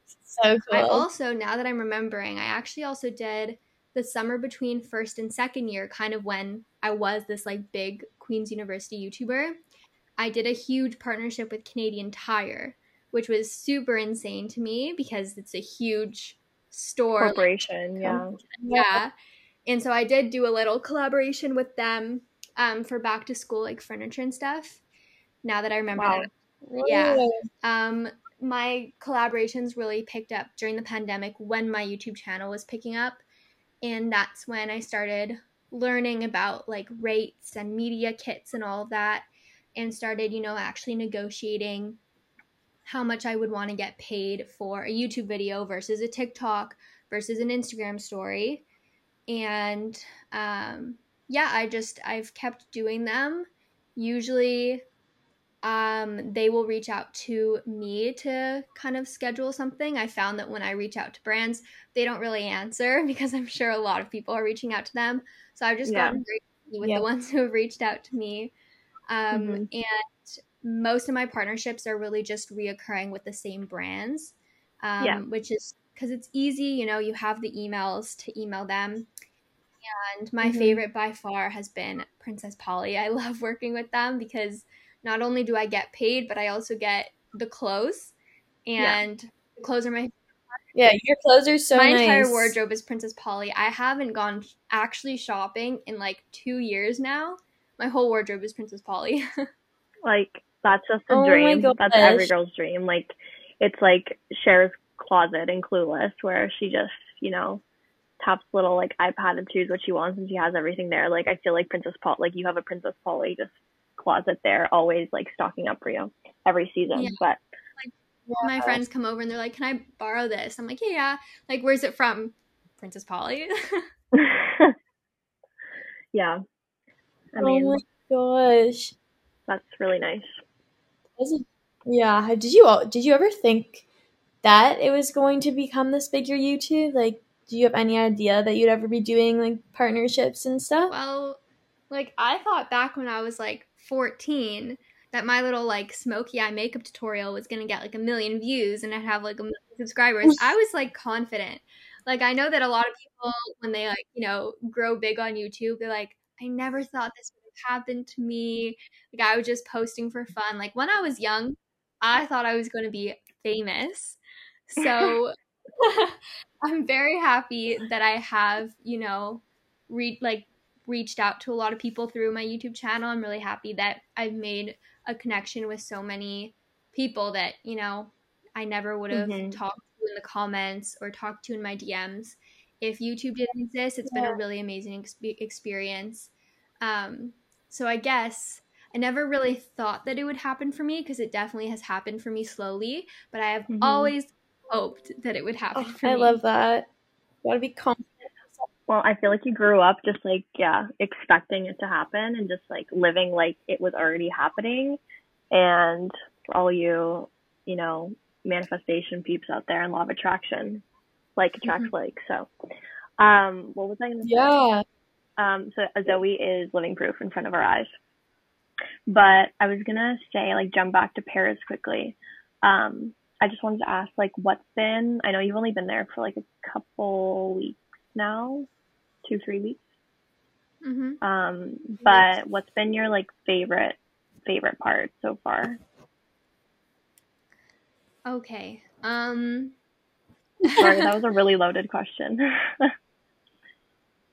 So cool. I also, now that I'm remembering, I actually also did the summer between first and second year, kind of when I was this like big Queen's University YouTuber. I did a huge partnership with Canadian Tire, which was super insane to me because it's a huge store corporation. yeah. Yeah. And so I did do a little collaboration with them um, for back to school like furniture and stuff. Now that I remember wow. that. Yeah. Um, my collaborations really picked up during the pandemic when my YouTube channel was picking up. And that's when I started learning about like rates and media kits and all of that and started, you know, actually negotiating how much I would want to get paid for a YouTube video versus a TikTok versus an Instagram story. And um, yeah, I just, I've kept doing them. Usually um, they will reach out to me to kind of schedule something. I found that when I reach out to brands, they don't really answer because I'm sure a lot of people are reaching out to them. So I've just yeah. gotten very with yeah. the ones who have reached out to me. Um, mm-hmm. And most of my partnerships are really just reoccurring with the same brands, um, yeah. which is because it's easy. You know, you have the emails to email them. And my mm-hmm. favorite by far has been Princess Polly. I love working with them because not only do I get paid, but I also get the clothes. And yeah. the clothes are my yeah, your clothes are so My nice. entire wardrobe is Princess Polly. I haven't gone actually shopping in like two years now. My whole wardrobe is Princess Polly. like that's just a oh dream. That's every girl's dream. Like it's like Cher's closet in Clueless, where she just you know taps little like iPad and chooses what she wants, and she has everything there. Like I feel like Princess Paul, like you have a Princess Polly just closet there, always like stocking up for you every season. Yeah. But yeah. my uh, friends come over and they're like, "Can I borrow this?" I'm like, "Yeah, yeah." Like, where's it from? Princess Polly. yeah. I oh mean, oh my gosh, that's really nice. Yeah. Did you did you ever think that it was going to become this bigger YouTube? Like, do you have any idea that you'd ever be doing like partnerships and stuff? Well, like I thought back when I was like 14 that my little like smoky eye makeup tutorial was gonna get like a million views and I'd have like a million subscribers. I was like confident. Like I know that a lot of people when they like, you know, grow big on YouTube, they're like, I never thought this would have happened to me. Like I was just posting for fun. Like when I was young, I thought I was gonna be famous. So I'm very happy that I have, you know, read like reached out to a lot of people through my YouTube channel. I'm really happy that I've made a connection with so many people that, you know, I never would have mm-hmm. talked to in the comments or talked to in my DMs. If YouTube didn't exist, it's yeah. been a really amazing experience. Um, so I guess I never really thought that it would happen for me because it definitely has happened for me slowly, but I have mm-hmm. always hoped that it would happen oh, I me. love that. You gotta be confident. Well, I feel like you grew up just like, yeah, expecting it to happen and just like living like it was already happening. And for all you, you know, manifestation peeps out there and law of attraction, like attracts mm-hmm. like. So, um, what was I going to say? Yeah. Um, so Zoe is living proof in front of our eyes. But I was gonna say, like, jump back to Paris quickly. Um, I just wanted to ask, like, what's been? I know you've only been there for like a couple weeks now, two, three weeks. Mm-hmm. Um, but what's been your like favorite favorite part so far? Okay. Um. Sorry, that was a really loaded question.